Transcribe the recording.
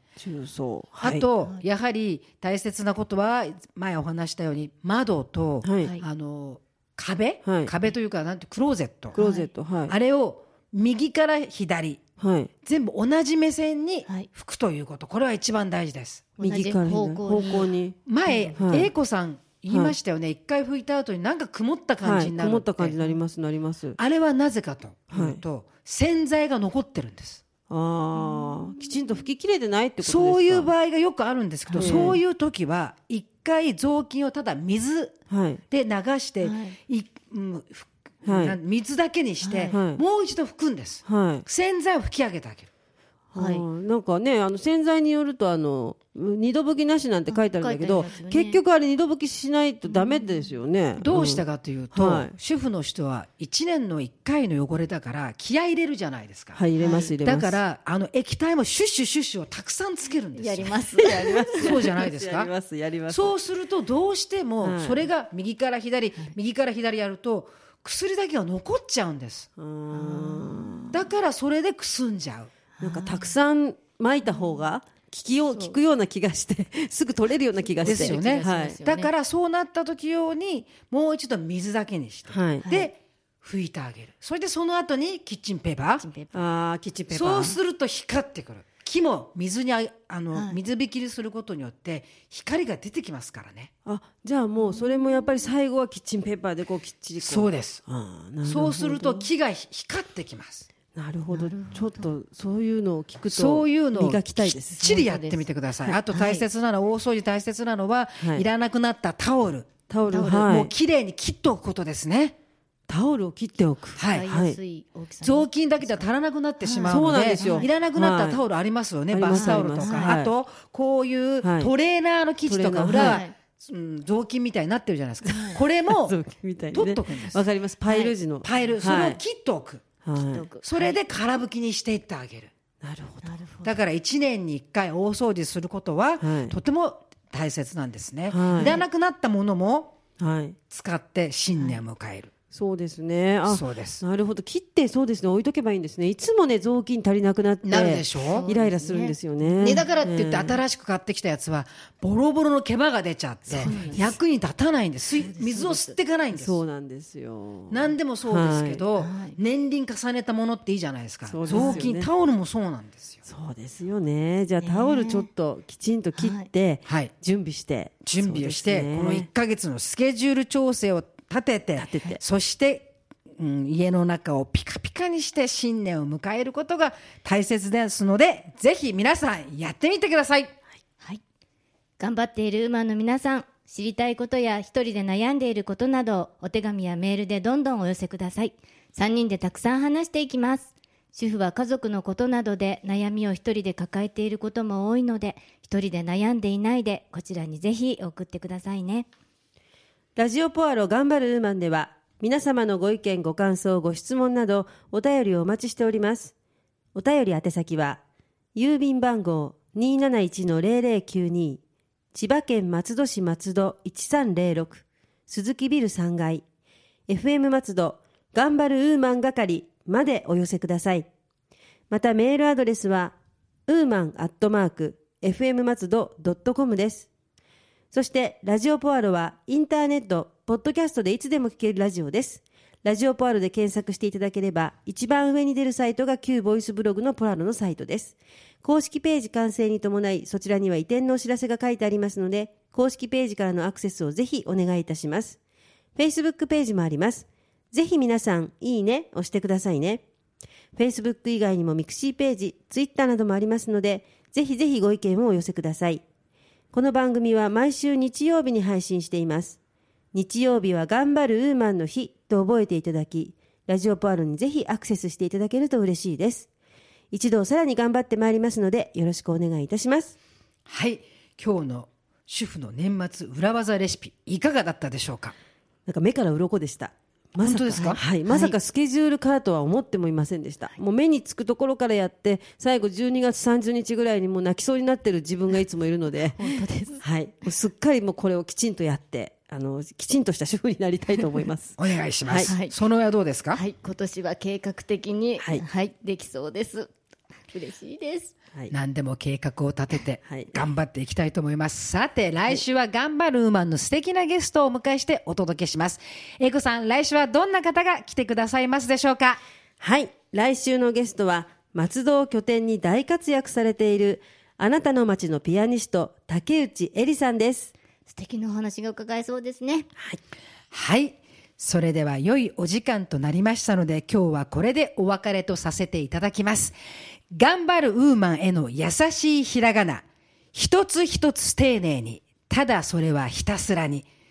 重曹、あはいと、やはり大切なことは前お話したように窓と、はい、はいあの壁、はい壁というかなんてクローゼットクローゼットはい、あれを右から左はい。全部同じ目線にはい吹くということこれは一番大事です右から左同じ方方向に向に。前、はい英子さん言いましたよね一、回吹いた後になんか曇った感はじい。になる曇っ、ってた感じになります、なります。あれはなぜかというと、洗剤が残ってるんですああ、きちんと吹き切れてないってことですかそういう場合がよくあるんですけど、はいそういう時は一回雑巾をただ水はい。で流して、、はいうんふはいなん水だけにして、はいもう一度拭くんですはい。洗剤を拭き上げてあげるはいうんなんかねあの洗剤によるとあの二度拭きなしなんて書いてあるんだけど、あ書いてありますよね結局あれ二度拭きしないとダメですよね、どうしたかというと、うんはい主婦の人は1年の1回の汚れだから気合い入れるじゃないですか、はい入れます入れまだすからあの液体もシュッシュシュッシュをたくさんつけるんですやりよます。そうじゃないです やかりますやりますそうするとどうしてもはいそれが右から左、右から左やると薬だけが残っちゃうんですうーんだからそれでくすんじゃうなんかたくさん撒いた方が効きよう効くような気がして すぐ取れるような気がしてですよねはそうですいよねだからそうなった時用にもう一度水だけにして、はいで拭いてあげるそれでその後にキッチンペーパー あーキッチンペーパーそうすると光ってくる木も水にああの、はい水引きにすることによって光が出てきますからねあじゃあもうそれもやっぱり最後はキッチンペーパーでこうきっちりこうそうですあーなるほどそうすると木がひ光ってきますなるほどちょっとそういうのを聞くとそういうのを磨きたいきでっすちりやってみてください、あと大切なのは、大掃除大切なのは、はいい、らなくなったタオルタオルタオルはいもうきれいに切っておくことですねタオルを切っておく。はい使いやすい大きさの。雑巾だけじゃ足らなくなってしまうそうのなんで,、ですよいらなくなったタオルありますよね、はいバスタオルとありか、ますありますあとこういうはいトレーナーの生地とかトレーナー裏は、はいうん、雑巾みたいになってるじゃないですか、これも雑巾みたいにね。取っとくんですわかります。パイル地の。パイル、そはれをい切っておく、はいとくそれで空拭きにしていってあげる、なるほど。なるほど。だから1年に1回大掃除することは、はいとても大切なんですね、はいい、らなくなったものもはい。使って新年を迎える、そうですね。あ、そうですなるほど。切ってそうですね。置いとけばいいんですね。いつもね雑巾足りなくなって。なるでしょイライラするんですよね。ね、だからって言って新しく買ってきたやつはボロボロの毛羽が出ちゃって役に立たないんです水水を吸っていかないんですそうなんですよ。何でもそうですけど、はいはい年輪重ねたものっていいじゃないですかそうですよね雑巾タオルもそうなんですよそうですよね。じゃあタオルちょっときちんと切ってはい準備して準備をして、そうですねこの1ヶ月のスケジュール調整を立てて立ててそして、うん、家の中をピカピカにして新年を迎えることが大切ですのでぜひ皆さんやってみてくださいはい。頑張っているウーマンの皆さん、知りたいことや一人で悩んでいることなど、お手紙やメールでどんどんお寄せください。3人でたくさん話していきます。主婦は家族のことなどで悩みを一人で抱えていることも多いので、一人で悩んでいないで、こちらにぜひ送ってくださいね。ラジオポアロ頑張るウーマンでは、皆様のご意見、ご感想、ご質問など、お便りをお待ちしております。お便り宛先は、郵便番号271-0092、千葉県松戸市松戸1306、鈴木ビル3階、FM 松戸、頑張るウーマン係までお寄せください。またメールアドレスは、ウーマンアットマーク、FM 松戸 .com です。そして、ラジオポアロはインターネット、ポッドキャストでいつでも聞けるラジオです。ラジオポアロで検索していただければ、一番上に出るサイトが旧ボイスブログのポアロのサイトです。公式ページ完成に伴い、そちらには移転のお知らせが書いてありますので、公式ページからのアクセスをぜひお願いいたします。Facebook ページもあります。ぜひ皆さん、いいね、押してくださいね。Facebook 以外にもミクシーページ、Twitter などもありますので、ぜひぜひご意見をお寄せください。この番組は毎週日曜日に配信しています。日曜日は頑張るウーマンの日と覚えていただき、ラジオポアロにぜひアクセスしていただけると嬉しいです。一度さらに頑張ってまいりますので、よろしくお願いいたします。はい今日の主婦の年末裏技レシピいかがだったでしょうかなんか目から鱗でした。まさ本当ですかはい。まさかスケジュールからとは思ってもいませんでした。もう目につくところからやって、最後12月30日ぐらいにもう泣きそうになってる自分がいつもいるので、本当です。はい。もうすっかりもうこれをきちんとやって、あの、きちんとした主婦になりたいと思います。 お願いします、はいその上はどうですか、 はい、今年は計画的に、ははいい、できそうです。嬉しいです。はい。何でも計画を立ててはい頑張っていきたいと思います、さて来週は頑張るウーマンの素敵なゲストをお迎えしてお届けします英子さん来週はどんな方が来てくださいますでしょうかはい。来週のゲストは、松戸を拠点に大活躍されている、あなたの街のピアニスト、竹内恵里さんです。素敵なお話が伺えそうですね。はい。それでは良いお時間となりましたので、今日はこれでお別れとさせていただきます。頑張るウーマンへの優しいひらがな。一つ一つ丁寧に。ただそれはひたすらに。